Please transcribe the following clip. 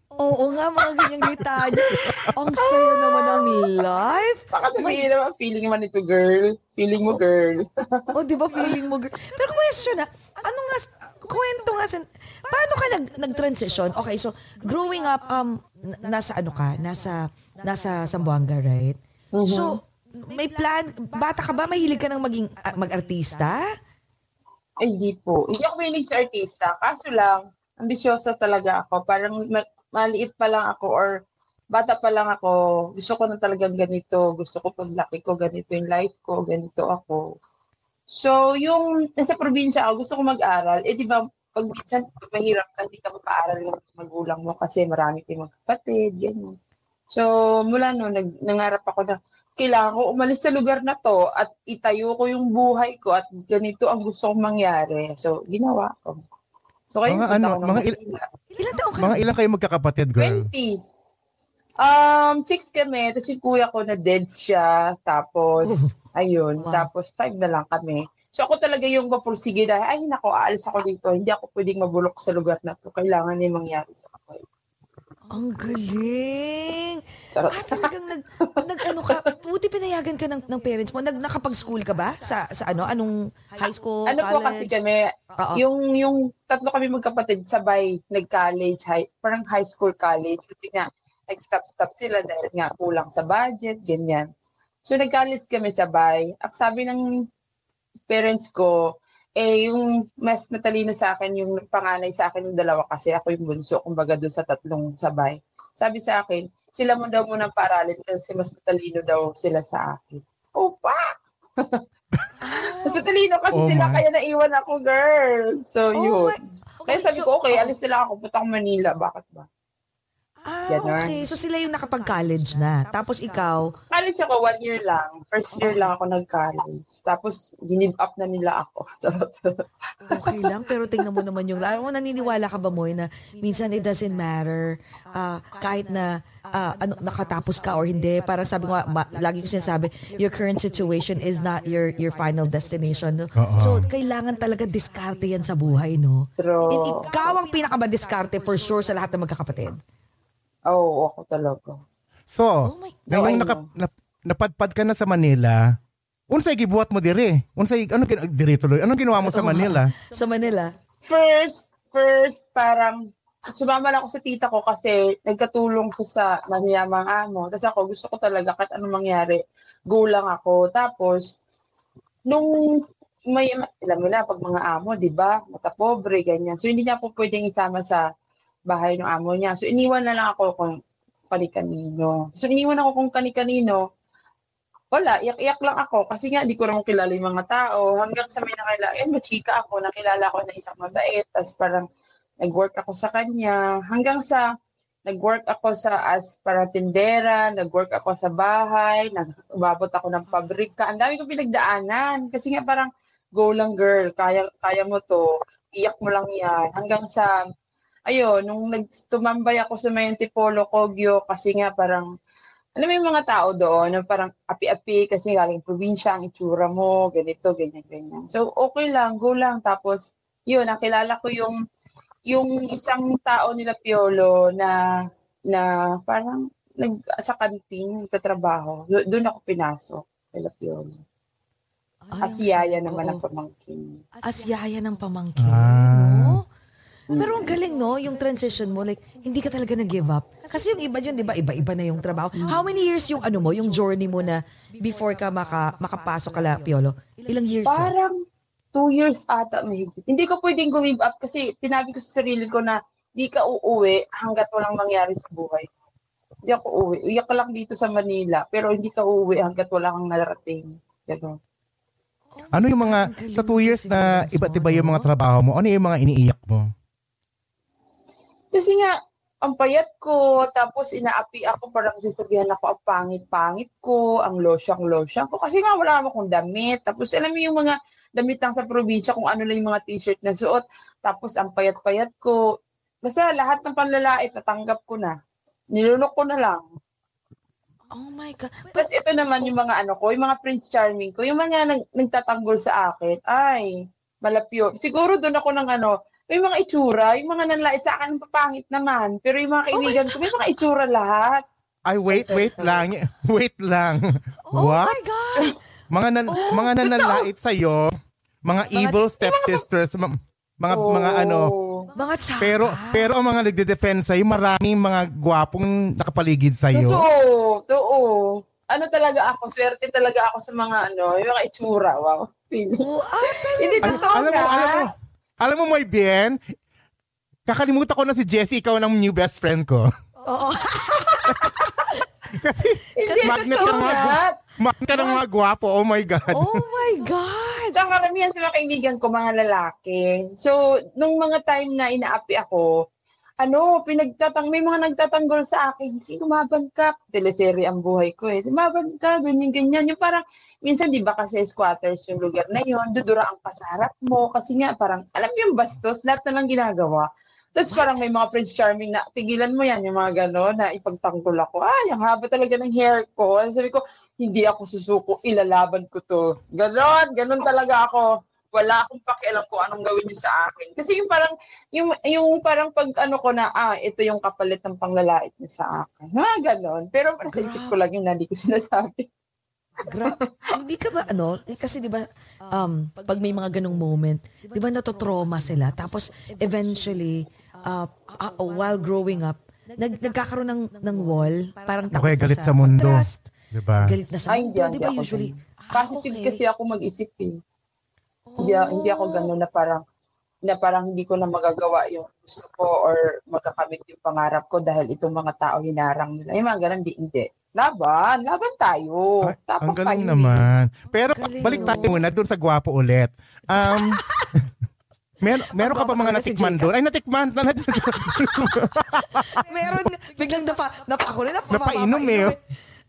Oo nga, mga ganyang litanya. Ang saya naman ng life. Baka sabihin naman, feeling man ito, girl. Feeling mo, girl. O, di ba feeling mo? girl? Pero question na, ano nga, kwento nga, sa, paano ka nag, nag-transition? Okay, so, growing up, um, nasa ano ka? Nasa, nasa Zamboanga, right? So, may plan, bata ka ba? Mahilig ka nang maging, ah, mag-artista? Ay, di po. Hindi ako mahilig sa artista. Kaso lang, ambisyosa talaga ako. Parang maliit pa lang ako or bata pa lang ako. Gusto ko na talagang ganito. Gusto ko paglaki ko, ganito yung life ko, ganito ako. So, yung nasa probinsya ako, gusto ko mag-aral. Eh, di ba, pag minsan, mahirap ka, hindi ka mapaaral ng magulang mo kasi marami kayong magkapatid, ganyan. So, mula no, nag, nangarap ako na, kailangan ko umalis sa lugar na to at itayo ko yung buhay ko at ganito ang gusto kong mangyari. So, ginawa ko. So, kayo Mga ano, mga il-. Ilan taong ka? Mga ilang kayo magkakapatid, girl? 20. Um, six kami. Tapos yung kuya ko na dead siya. Tapos, ayun. Wow. Tapos, five na lang kami. So, ako talaga yung mapursige dahil, ay, nako, aalis ako dito. Hindi ako pwedeng mabulok sa lugar na to. Kailangan na yung mangyari sa akin. Ang galing! Charot. Ah, talagang nag, nag ano ka, puti pinayagan ka ng, ng parents mo. Nag, nakapag-school ka ba? Sa, sa ano? Anong high school, ano po kasi college? kami, Oo. yung yung tatlo kami magkapatid sabay nag-college, high, parang high school college kasi nga nag-stop-stop sila dahil nga kulang sa budget, ganyan. So nag-college kami sabay. At sabi ng parents ko, eh yung mas matalino sa akin, yung panganay sa akin yung dalawa kasi ako yung bunso, kumbaga doon sa tatlong sabay. Sabi sa akin, sila mo daw munang paralin kasi mas matalino daw sila sa akin. Opa! Mas matalino kasi Oh sila, my. kaya naiwan ako, girl. So, Oh yun. my- Kaya Okay, sabi so- ko, okay, oh. alis nila ako, punta Manila. Bakit ba? Ah, Ganon. okay. So sila yung nakapag-college na. Tapos ikaw, College ako, one year lang. First year lang ako nag-college. Tapos, ginib up na nila ako. Okay lang. Pero tingnan mo naman yung, alam mo, naniniwala ka ba mo na minsan it doesn't matter ah, kahit na ah, ano, nakatapos ka or hindi. Parang sabi ko, nga, ma- lagi ko sinasabi, your current situation is not your your final destination. No? Oo. So, kailangan talaga diskarte yan sa buhay, no? True. And ikaw ang pinakabadiskarte for sure sa lahat ng magkakapatid. Oo, ako talaga. So, Oh ngayong naka, nap, napadpad ka na sa Manila, unsay gibuhat mo dire? Unsay ano gin dire tuloy? Anong ginawa mo sa Manila? Sa Manila. First, first, parang sumama lang ako sa tita ko kasi nagkatulong siya sa maniyamang amo. Tapos ako, gusto ko talaga kahit anong mangyari, go lang ako. Tapos, nung may, alam mo na, pag mga amo, di ba, matapobre, ganyan. So, hindi niya po pwedeng isama sa bahay ng amo niya. So, iniwan na lang ako kung kani-kanino. So, iniwan ako kung kani-kanino. Wala, iyak-iyak lang ako kasi nga di ko naman kilala yung mga tao. Hanggang sa may nakilala, eh, machika ako, nakilala ko na isang mabait. Tapos parang nag-work ako sa kanya. Hanggang sa nag-work ako sa as para tindera, nag-work ako sa bahay, nag-umabot ako ng pabrika. Ang dami kong pinagdaanan kasi nga parang go lang girl, kaya kaya mo to, iyak mo lang yan. Hanggang sa ayun, nung nagtumambay ako sa may Antipolo, Kogyo, kasi nga parang alam mo yung mga tao doon, na parang api-api kasi galing probinsya, ang itsura mo, ganito, ganyan, ganyan. So, okay lang, go lang. Tapos, yun, nakilala ko yung yung isang tao nila Piolo na na parang nag sa kantin nagtatrabaho. Do- Doon ako pinasok nila Piolo. Asiyaya naman ang pamangkin. Asyaya ng pamangkin, Ah. no? Pero ang galing, no? Yung transition mo, like, hindi ka talaga nag-give up. Kasi yung iba dyan, di ba, iba-iba na yung trabaho. How many years yung ano mo, yung journey mo na before ka maka, makapasok ka la, Piolo? Ilang years yun? Parang two years ata mahigit. Hindi ko pwedeng give up kasi tinabi ko sa sarili ko na di ka uuwi hanggat walang mangyari sa buhay. Hindi ako uuwi. Uyak ka lang dito sa Manila, pero hindi ka uuwi hanggat wala kang narating. Ganun. Ano yung mga, sa two years na iba't iba yung mga trabaho mo, ano yung mga iniiyak mo? Kasi nga, ang payat ko, tapos inaapi ako, parang sasabihan ako, ang pangit-pangit ko, ang losyang-losyang ko. Kasi nga, wala akong damit. Tapos, alam mo yung mga damit lang sa probinsya, kung ano lang yung mga t-shirt na suot. Tapos, ang payat-payat ko. Basta lahat ng panlalait, natanggap ko na. Nilunok ko na lang. Oh my God. Tapos ito naman yung mga ano ko, yung mga Prince Charming ko, yung mga nag, nagtatanggol sa akin, ay, malapyo. Siguro doon ako ng ano, may mga itsura, yung mga nanlait sa akin, papangit naman. Pero yung mga kaibigan ko, may mga itsura lahat. Ay, wait, wait lang. Wait lang. Oh What? my God! Mga nan mga nananlait sa'yo, mga Mga evil stepsisters, ma- mga Oo. mga ano, Mga tsaka. pero pero ang mga nagde-defend sa'yo, maraming mga gwapong nakapaligid sa'yo. Totoo, totoo. Ano talaga ako, swerte talaga ako sa mga ano, yung mga itsura. Wow. Oh, ah, Hindi totoo alam mo, alam mo, alam mo, my bien, kakalimutan ko na si Jessie, ikaw ang new best friend ko. Oo. Hindi magnet totoo ka nga. Makita ka ng mga gwapo, oh my God. Oh my God! Tsaka karamihan sa mga kaibigan ko, mga lalaki. So, nung mga time na inaapi ako, ano, pinagtatang, may mga nagtatanggol sa akin, "Sige, lumaban ka. Teleserye ang buhay ko eh. Lumaban ka, ganyan, ganyan. Yung parang, minsan di ba kasi squatters yung lugar na yon dudura ang pasarap mo. Kasi nga, parang, alam yung bastos, lahat na lang ginagawa. Tapos parang may mga Prince Charming na, tigilan mo yan, yung mga gano'n, na ipagtanggol ako. Ay, ang haba talaga ng hair ko. Sabi ko, hindi ako susuko, ilalaban ko to. Ganon, ganon talaga ako. Wala akong pakialam kung anong gawin niyo sa akin. Kasi yung parang, yung, yung parang pag ano ko na, ah, ito yung kapalit ng panglalait niya sa akin. Ha, ganon. Pero para sa isip ko lang yun, hindi ko sinasabi. Gra- hindi ka ba ano, eh, kasi 'di ba um pag may mga ganong moment, 'di ba natotrauma sila tapos eventually uh, uh, while growing up, nag nagkakaroon ng ng wall, parang takot Okay, ka galit sa mundo. pag-trust, Diba? Galit na sa mundo, 'di ba ako usually? ganun. Ah, Positive okay. kasi ako mag-isip eh. Hindi, hindi ako gano'n na parang na parang hindi ko na magagawa yung gusto ko or magkakamit yung pangarap ko dahil itong mga tao hinarang nila. Yung mga ganun, hindi, hindi. Laban, laban tayo. Ay, Tapang ang galing tayo. eh. naman. Pero Galing, balik tayo muna dun sa gwapo ulit. Um, mer meron ka pa mga si natikman Jcas. doon? Ay, natikman. Na, na, Meron biglang napa napa ako rin napa, Napainom eh, oh.